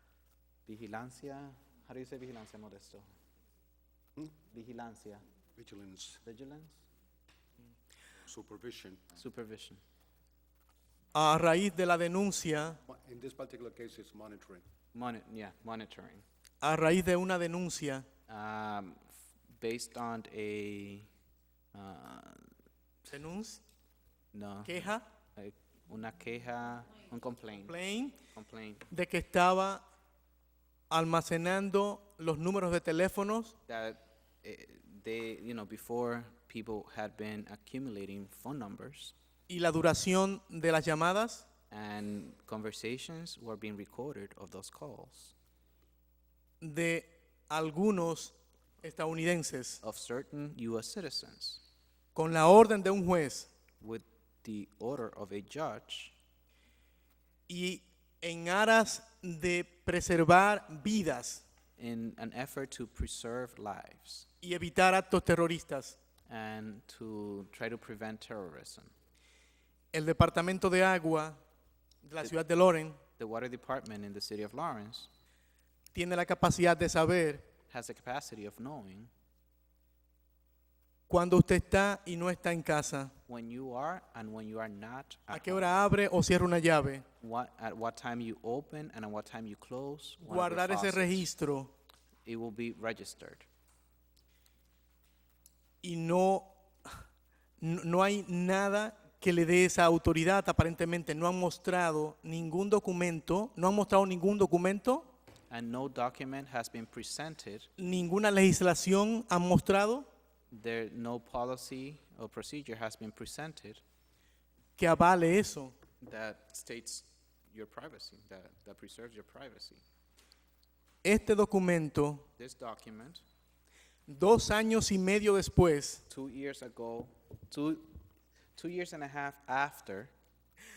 vigilancia. How do you say vigilancia, Modesto? Vigilancia. Vigilance, Vigilance? supervision. Supervision. a raíz de la denuncia, Mo- In this particular case, it's monitoring. Moni- yeah, monitoring. a raíz de una denuncia, Um, f- based on a. Uh, denuncia, no. queja, like una queja. Un complaint. plain, Complaint. de que estaba almacenando los números de teléfonos That eh, they, you know, before people had been accumulating phone numbers y la duración de las llamadas and conversations were being recorded of those calls. de algunos estadounidenses of certain U.S. citizens con la orden de un juez with the order of a judge y en aras de preservar vidas in an effort to preserve lives y evitar actos terroristas. and to try to prevent terrorism. El Departamento de Agua de la ciudad de Loren The water department in the city of Lawrence tiene la capacidad de saber has the capacity of knowing cuándo usted está y no está en casa, when you are and when you are not at a qué home. hora abre o cierra una llave, What, at what time you open and at what time you close. one of your guardar ese faucets. registro It will be registered. y no, no no hay nada que le dé esa autoridad, aparentemente no han mostrado ningún documento, no han mostrado ningún documento, And no document has been presented. ninguna legislación han mostrado There, no policy or procedure has been presented que avale eso. that states your privacy, that, that preserves your privacy. Este documento, This document, dos años y medio después, two years ago, two, two years and a half after,